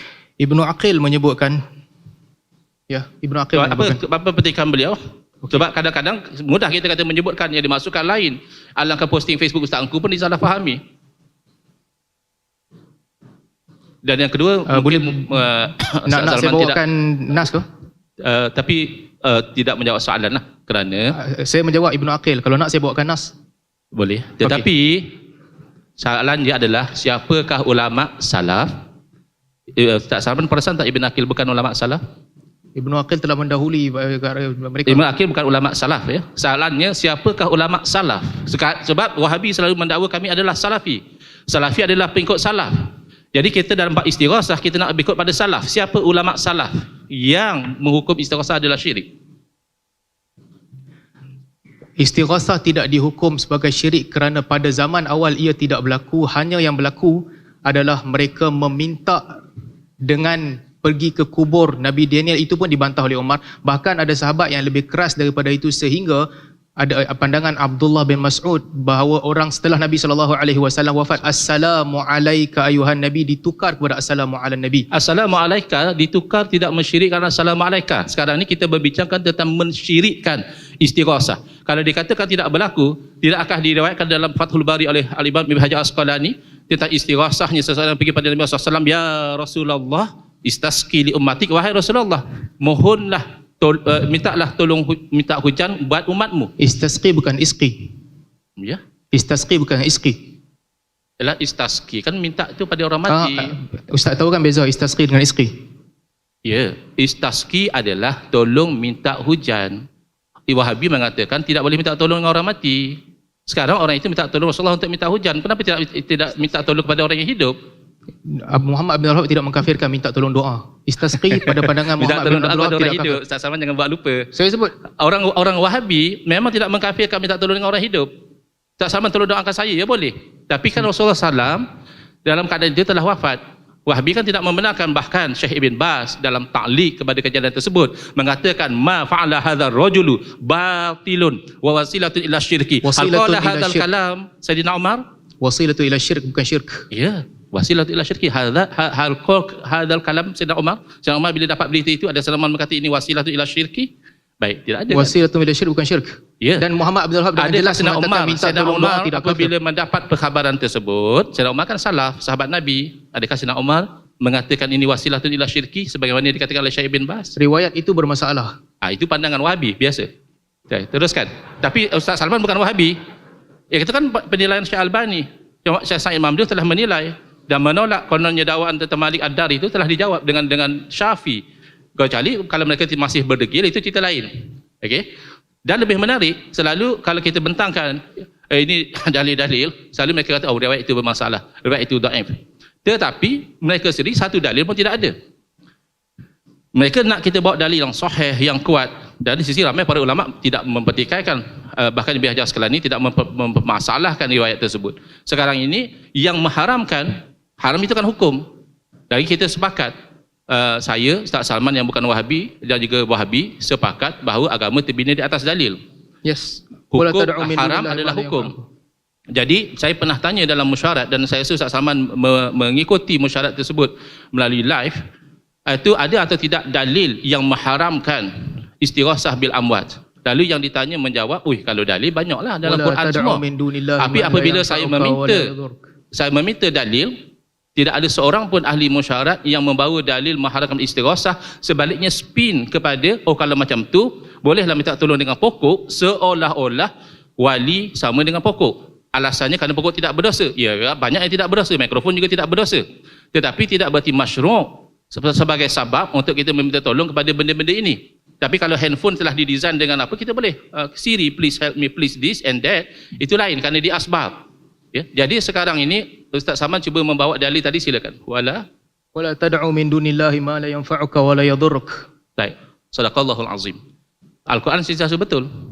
Ibnu Aqil menyebutkan ya Ibnu Aqil Apa menyebutkan apa petikan beliau? Sebab kadang-kadang mudah kita kata menyebutkan yang dimasukkan lain. Alangkah posting Facebook Ustaz Angku pun disalahfahami. Dan yang kedua Uh, boleh mungkin, uh, nak nak saya bawakan nas ke? uh, tapi uh, tidak menjawab soalan lah kerana Uh, saya menjawab Ibnu Aqil. Kalau nak saya bawakan nas. Boleh. Tetapi soalan dia adalah siapakah ulama salaf? Uh, Ustaz Salman perasan tak Ibn Akil bukan ulama salaf? Ibnu Aqil telah mendahului mereka. Ibn Akil bukan ulama salaf ya. Soalannya siapakah ulama salaf? Sebab Wahabi selalu mendakwa kami adalah salafi. Salafi adalah pengikut salaf. Jadi kita dalam bab istighasah kita nak ikut pada salaf. Siapa ulama salaf yang menghukum istighasah adalah syirik? Istighasah tidak dihukum sebagai syirik kerana pada zaman awal ia tidak berlaku. Hanya yang berlaku adalah mereka meminta dengan pergi ke kubur Nabi Daniel itu pun dibantah oleh Umar. Bahkan ada sahabat yang lebih keras daripada itu sehingga ada pandangan Abdullah bin Mas'ud bahawa orang setelah Nabi sallallahu alaihi wasallam wafat assalamu alayka ayuhan nabi ditukar kepada assalamu ala nabi. Assalamualaikum ditukar tidak mensyirikkan Assalamualaikum. Sekarang ni kita berbincangkan tentang mensyirikkan istighasah. Kalau dikatakan tidak berlaku, tidak akan diriwayatkan dalam Fathul Bari oleh Al-Imam Ibn Hajar Asqalani tentang istighasahnya seseorang pergi pada Nabi SAW, Ya Rasulullah, istasqi li ummatik, wahai Rasulullah, mohonlah, tol, uh, mintalah tolong hu, minta hujan buat umatmu. Istasqi bukan isqi. Ya. Istasqi bukan isqi. Ialah istasqi, kan minta itu pada orang Ah, mati. Ustaz tahu kan beza istasqi dengan isqi? Ya, istasqi adalah tolong minta hujan. Wahabi mengatakan tidak boleh minta tolong dengan orang mati. Sekarang orang itu minta tolong Rasulullah untuk minta hujan. Kenapa tidak tidak minta tolong kepada orang yang hidup? Abu Muhammad bin Al-Wahab tidak mengkafirkan minta tolong doa. Istasqi pada pandangan Muhammad bin Abdul Wahab orang tidak hidup. kafir. Ustaz Salman jangan buat lupa. Saya sebut Orang orang Wahabi memang tidak mengkafirkan minta tolong dengan orang hidup. Ustaz Salman tolong doakan saya, ya boleh. Tapi kan Rasulullah SAW dalam keadaan dia telah wafat. Wahabi kan tidak membenarkan bahkan Syekh Ibn Bas dalam ta'liq kepada kejadian tersebut mengatakan ma fa'ala hadzal rajulu batilun wa wasilatun ila syirki. Wasilatun ila syirk. kalam Sayyidina Umar? wasilatu ila syirk bukan syirk. Ya, wasilatun ila syirki. Hadza ha- hal qala hadzal kalam Sayyidina Umar? Sayyidina Umar bila dapat berita itu ada Salman berkata ini wasilatun ila syirki? Baik, tidak ada. kan? Wasilatu ila syirk bukan syirk. Ya. Dan Muhammad bin dengan Ada jelas Sayyidina Umar, minta Sayyidina Umar doa tidak apabila mendapat perkhabaran tersebut, Sayyidina Umar kan salaf, sahabat Nabi. Adakah Sayyidina Umar mengatakan ini wasilatun ila syirki sebagaimana dikatakan oleh Syekh bin Bas? Riwayat itu bermasalah. Ah itu pandangan Wahabi biasa. Okay, teruskan. Tapi Ustaz Salman bukan Wahabi. Ya itu kan penilaian Syekh Albani. Syekh Sa'id Mamdun telah menilai dan menolak kononnya dakwaan tentang Malik Ad-Dari itu telah dijawab dengan dengan Syafi. Kecuali kalau mereka masih berdegil itu cerita lain. Okey. Dan lebih menarik selalu kalau kita bentangkan eh, ini dalil-dalil selalu mereka kata oh riwayat itu bermasalah, riwayat itu dhaif. Tetapi mereka sendiri satu dalil pun tidak ada. Mereka nak kita bawa dalil yang sahih, yang kuat. Dan di sisi ramai para ulama tidak mempertikaikan uh, bahkan Ibn Hajar Asqalani tidak memper- mempermasalahkan riwayat tersebut. Sekarang ini yang mengharamkan haram itu kan hukum. Dari kita sepakat uh, saya Ustaz Salman yang bukan Wahabi dan juga Wahabi sepakat bahawa agama terbina di atas dalil. Yes. Hukum haram adalah hukum. Jadi saya pernah tanya dalam musyarat dan saya rasa Ustaz Salman me- mengikuti musyarat tersebut melalui live itu ada atau tidak dalil yang mengharamkan istighasah bil amwat. Lalu yang ditanya menjawab, "Ui, kalau dalil banyaklah dalam Quran semua." Tapi apabila saya meminta saya meminta dalil tidak ada seorang pun ahli musyarat yang membawa dalil mengharamkan istighasah sebaliknya spin kepada oh kalau macam tu bolehlah minta tolong dengan pokok. Seolah-olah wali sama dengan pokok. Alasannya kerana pokok tidak berdosa. Ya banyak yang tidak berdosa. Mikrofon juga tidak berdosa. Tetapi tidak berarti masyru' sebagai sebab untuk kita meminta tolong kepada benda-benda ini. Tapi kalau handphone telah didesain dengan apa kita boleh uh, Siri please help me please this and that. Itu lain kerana dia asbab Ya, jadi sekarang ini Ustaz Saman cuba membawa dalil tadi silakan. Wala Wala tad'u min dunillahi ma la yanfa'uka wa la yadhurruk. baik. Sadaqallahul azim. Al-Quran sentiasa betul.